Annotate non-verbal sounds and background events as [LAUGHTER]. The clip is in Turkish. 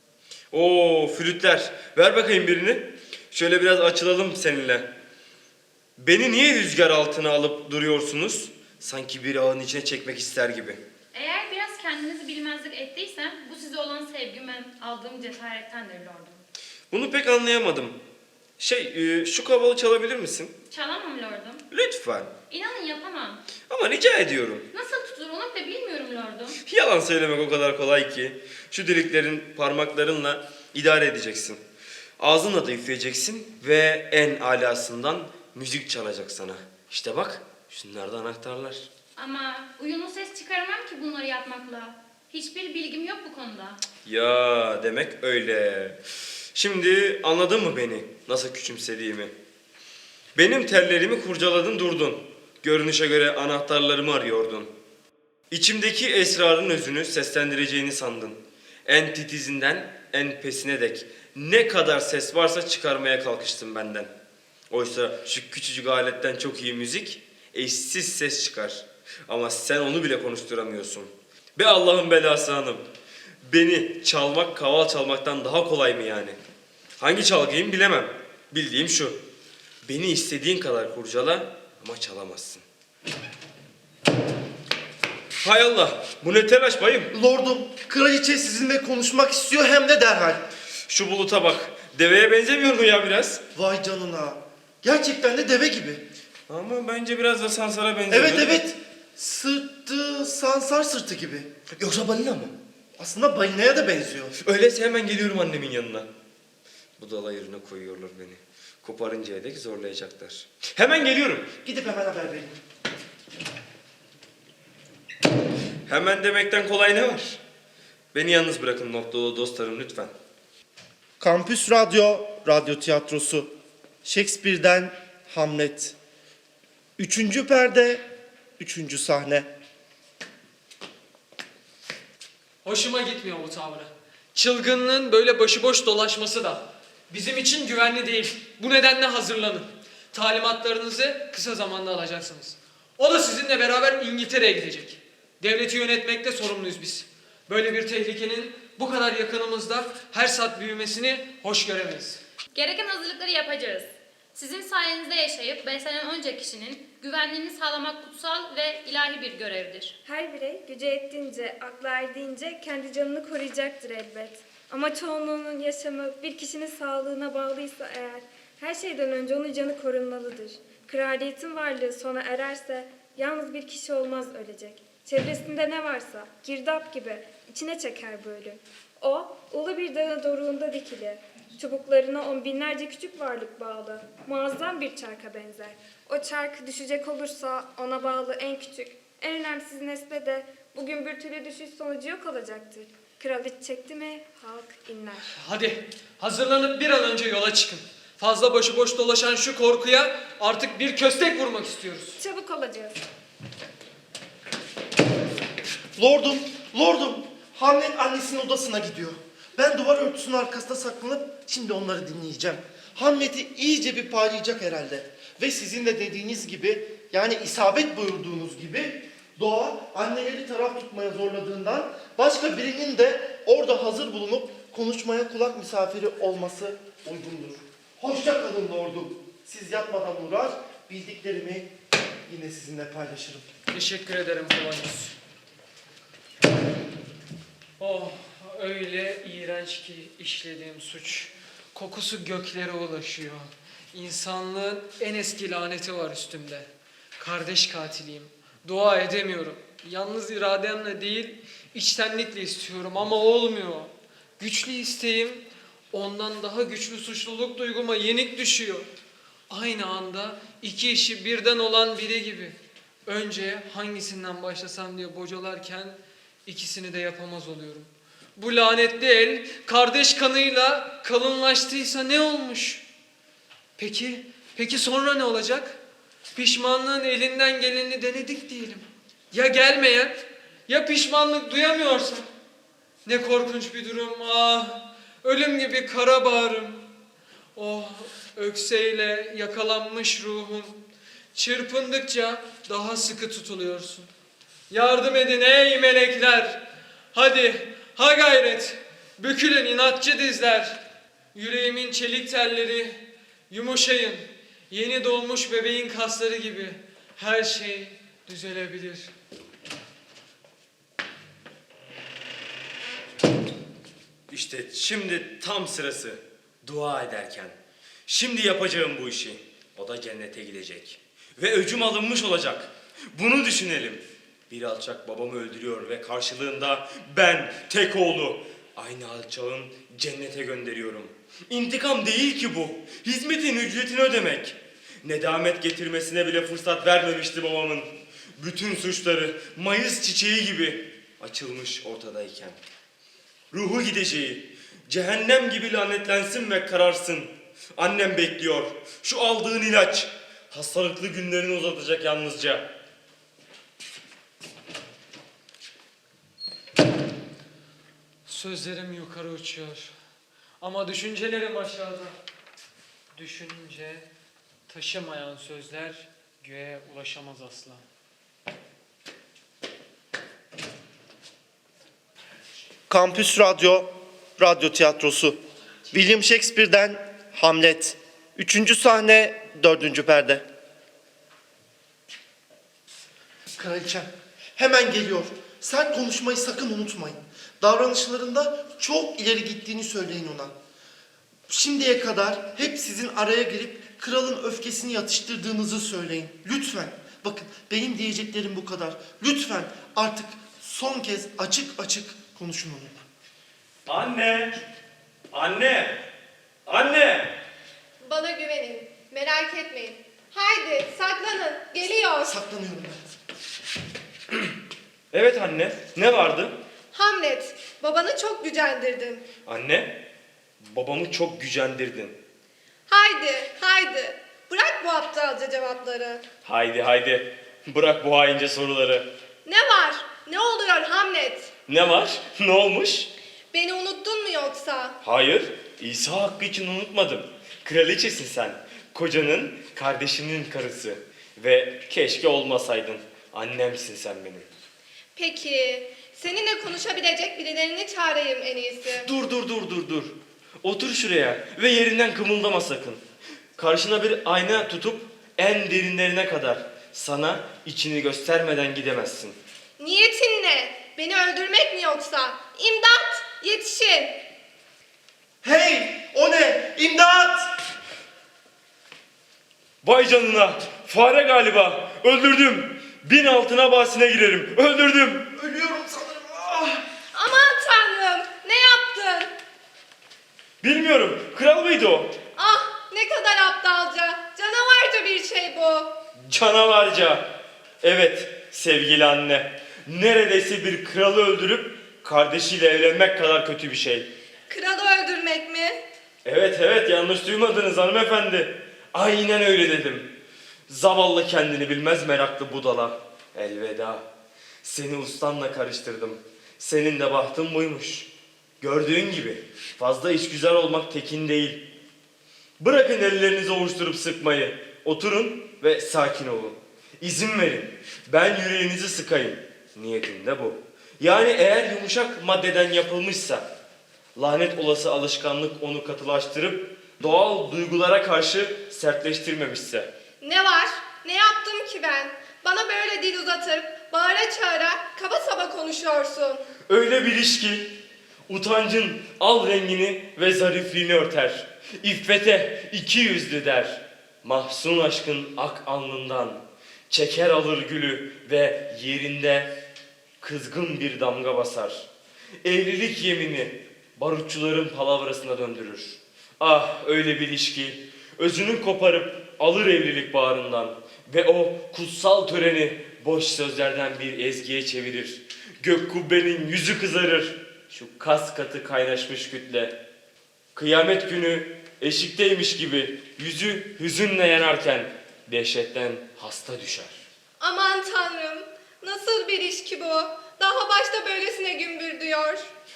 Oo flütler, ver bakayım birini. Şöyle biraz açılalım seninle. Beni niye rüzgar altına alıp duruyorsunuz? Sanki bir ağın içine çekmek ister gibi. Eğer biraz kendinizi bilmezlik ettiysem bu size olan sevgime aldığım cesarettendir lordum. Bunu pek anlayamadım. Şey, e, şu kabalı çalabilir misin? Çalamam lordum. Lütfen. İnanın yapamam. Ama rica ediyorum. Nasıl tutulur onu da bilmiyorum lordum. Yalan söylemek o kadar kolay ki. Şu deliklerin parmaklarınla idare edeceksin. Ağzınla da üfleyeceksin ve en alasından müzik çalacak sana. İşte bak, şunlarda anahtarlar. Ama uyumlu ses çıkaramam ki bunları yapmakla. Hiçbir bilgim yok bu konuda. Ya demek öyle. Şimdi anladın mı beni? Nasıl küçümsediğimi? Benim tellerimi kurcaladın durdun. Görünüşe göre anahtarlarımı arıyordun. İçimdeki esrarın özünü seslendireceğini sandın. En titizinden en pesine dek ne kadar ses varsa çıkarmaya kalkıştın benden. Oysa şu küçücük aletten çok iyi müzik eşsiz ses çıkar. Ama sen onu bile konuşturamıyorsun. Be Allah'ın belası hanım. Beni çalmak kaval çalmaktan daha kolay mı yani? Hangi çalgıyım bilemem. Bildiğim şu. Beni istediğin kadar kurcala ama çalamazsın. Hay Allah, bu ne telaş bayım? Lordum, kraliçe sizinle konuşmak istiyor hem de derhal. Şu buluta bak, deveye benzemiyor mu ya biraz? Vay canına. Gerçekten de deve gibi. Ama bence biraz da sansara benziyor. Evet evet. Sırtı sansar sırtı gibi. Yoksa balina mı? Aslında balinaya da benziyor. Öyleyse hemen geliyorum annemin yanına. Budala yerine koyuyorlar beni. Koparıncaya dek zorlayacaklar. Hemen geliyorum. Gidip hemen haber verin. Hemen demekten kolay ne var? Beni yalnız bırakın noktalı dostlarım lütfen. Kampüs Radyo, Radyo Tiyatrosu. Shakespeare'den Hamlet. Üçüncü perde, üçüncü sahne. Hoşuma gitmiyor bu tavrı. Çılgınlığın böyle başıboş dolaşması da bizim için güvenli değil. Bu nedenle hazırlanın. Talimatlarınızı kısa zamanda alacaksınız. O da sizinle beraber İngiltere'ye gidecek. Devleti yönetmekte sorumluyuz biz. Böyle bir tehlikenin bu kadar yakınımızda her saat büyümesini hoş göremeyiz. Gereken hazırlıkları yapacağız. Sizin sayenizde yaşayıp beslenen onca kişinin güvenliğini sağlamak kutsal ve ilahi bir görevdir. Her birey gücü ettiğince, aklı erdiğince kendi canını koruyacaktır elbet. Ama çoğunluğunun yaşamı bir kişinin sağlığına bağlıysa eğer, her şeyden önce onun canı korunmalıdır. Kraliyetin varlığı sona ererse yalnız bir kişi olmaz ölecek. Çevresinde ne varsa girdap gibi içine çeker böyle. O ulu bir dağın doruğunda dikili. Çubuklarına on binlerce küçük varlık bağlı. Muazzam bir çarka benzer. O çark düşecek olursa ona bağlı en küçük, en önemsiz nesne de bugün bir türlü düşüş sonucu yok olacaktır. Kral iç çekti mi halk inler. Hadi hazırlanıp bir an önce yola çıkın. Fazla başıboş dolaşan şu korkuya artık bir köstek vurmak istiyoruz. Çabuk olacağız. Lordum, lordum. Hamlet annesinin odasına gidiyor. Ben duvar örtüsünün arkasında saklanıp şimdi onları dinleyeceğim. Hamlet'i iyice bir parlayacak herhalde. Ve sizin de dediğiniz gibi yani isabet buyurduğunuz gibi doğa anneleri taraf tutmaya zorladığından başka birinin de orada hazır bulunup konuşmaya kulak misafiri olması uygundur. Hoşça kalın lordum. Siz yatmadan uğrar, bildiklerimi yine sizinle paylaşırım. Teşekkür ederim Polonius. Oh, öyle iğrenç ki işlediğim suç. Kokusu göklere ulaşıyor. İnsanlığın en eski laneti var üstümde. Kardeş katiliyim. Dua edemiyorum. Yalnız irademle değil, içtenlikle istiyorum ama olmuyor. Güçlü isteğim ondan daha güçlü suçluluk duyguma yenik düşüyor. Aynı anda iki işi birden olan biri gibi. Önce hangisinden başlasam diye bocalarken ikisini de yapamaz oluyorum. Bu lanetli el kardeş kanıyla kalınlaştıysa ne olmuş? Peki, peki sonra ne olacak? Pişmanlığın elinden geleni denedik diyelim. Ya gelmeyen, ya pişmanlık duyamıyorsa? Ne korkunç bir durum ah, ölüm gibi kara bağrım. Oh, ökseyle yakalanmış ruhum. Çırpındıkça daha sıkı tutuluyorsun. Yardım edin ey melekler. Hadi, ha gayret. Bükülün inatçı dizler. Yüreğimin çelik telleri yumuşayın. Yeni doğmuş bebeğin kasları gibi her şey düzelebilir. İşte şimdi tam sırası. Dua ederken. Şimdi yapacağım bu işi. O da cennete gidecek. Ve öcüm alınmış olacak. Bunu düşünelim. Bir alçak babamı öldürüyor ve karşılığında ben tek oğlu aynı alçağın cennete gönderiyorum. İntikam değil ki bu. Hizmetin ücretini ödemek. Nedamet getirmesine bile fırsat vermemişti babamın. Bütün suçları mayıs çiçeği gibi açılmış ortadayken. Ruhu gideceği, cehennem gibi lanetlensin ve kararsın. Annem bekliyor. Şu aldığın ilaç, hastalıklı günlerini uzatacak yalnızca. Sözlerim yukarı uçuyor. Ama düşüncelerim aşağıda. Düşününce taşımayan sözler göğe ulaşamaz asla. Kampüs Radyo, radyo tiyatrosu. William Shakespeare'den Hamlet. Üçüncü sahne, dördüncü perde. Kraliçem, hemen geliyor. Sert konuşmayı sakın unutmayın. Davranışlarında çok ileri gittiğini söyleyin ona. Şimdiye kadar hep sizin araya girip kralın öfkesini yatıştırdığınızı söyleyin. Lütfen. Bakın benim diyeceklerim bu kadar. Lütfen artık son kez açık açık konuşun onunla. Anne! Anne! Anne! Bana güvenin. Merak etmeyin. Haydi saklanın. Geliyor. Saklanıyorum ben. Evet anne, ne vardı? Hamlet, babanı çok gücendirdin. Anne, babamı çok gücendirdin. Haydi, haydi. Bırak bu aptalca cevapları. Haydi haydi, bırak bu haince soruları. Ne var? Ne oluyor Hamlet? Ne var? [LAUGHS] Ne olmuş? Beni unuttun mu yoksa? Hayır, İsa hakkı için unutmadım. Kraliçesin sen. Kocanın, kardeşinin karısı. Ve keşke olmasaydın. Annemsin sen benim. Peki, seninle konuşabilecek birilerini çağırayım en iyisi. Dur dur dur dur dur. Otur şuraya ve yerinden kımıldama sakın. Karşına bir ayna tutup en derinlerine kadar sana içini göstermeden gidemezsin. Niyetin ne? Beni öldürmek mi yoksa? İmdat! Yetişin! Hey! O ne? İmdat! Vay canına! Fare galiba! Öldürdüm! Bin altına bahsine girerim. Öldürdüm! Ölüyorum sanırım. Ah! Aman tanrım! Ne yaptın? Bilmiyorum. Kral mıydı o? Ah ne kadar aptalca, canavarca bir şey bu. Canavarca. Evet sevgili anne. Neredeyse bir kralı öldürüp kardeşiyle evlenmek kadar kötü bir şey. Kralı öldürmek mi? Evet evet yanlış duymadınız hanımefendi. Aynen öyle dedim. Zavallı kendini bilmez meraklı budala. Elveda. Seni ustanla karıştırdım. Senin de bahtın buymuş. Gördüğün gibi fazla içgüzar olmak tekin değil. Bırakın ellerinizi ovuşturup sıkmayı. Oturun ve sakin olun. İzin verin. Ben yüreğinizi sıkayım. Niyetim de bu. Yani eğer yumuşak maddeden yapılmışsa lanet olası alışkanlık onu katılaştırıp doğal duygulara karşı sertleştirmemişse. Ne var? Ne yaptım ki ben? Bana böyle dil uzatıp bağıra çağıra kaba saba konuşuyorsun. Öyle bir iş ki Utancın al rengini ve zarifliğini örter. İffete iki yüzlü der. Mahzun aşkın ak alnından. Çeker alır gülü ve yerinde kızgın bir damga basar. Evlilik yemini barutçuların palavrasına döndürür. Ah öyle bir ilişki özünü koparıp alır evlilik bağrından ve o kutsal töreni boş sözlerden bir ezgiye çevirir. Gök kubbenin yüzü kızarır şu kas katı kaynaşmış kütle. Kıyamet günü eşikteymiş gibi yüzü hüzünle yanarken dehşetten hasta düşer. Aman tanrım. Nasıl bir iş ki bu? Daha başta böylesine gümbür diyor.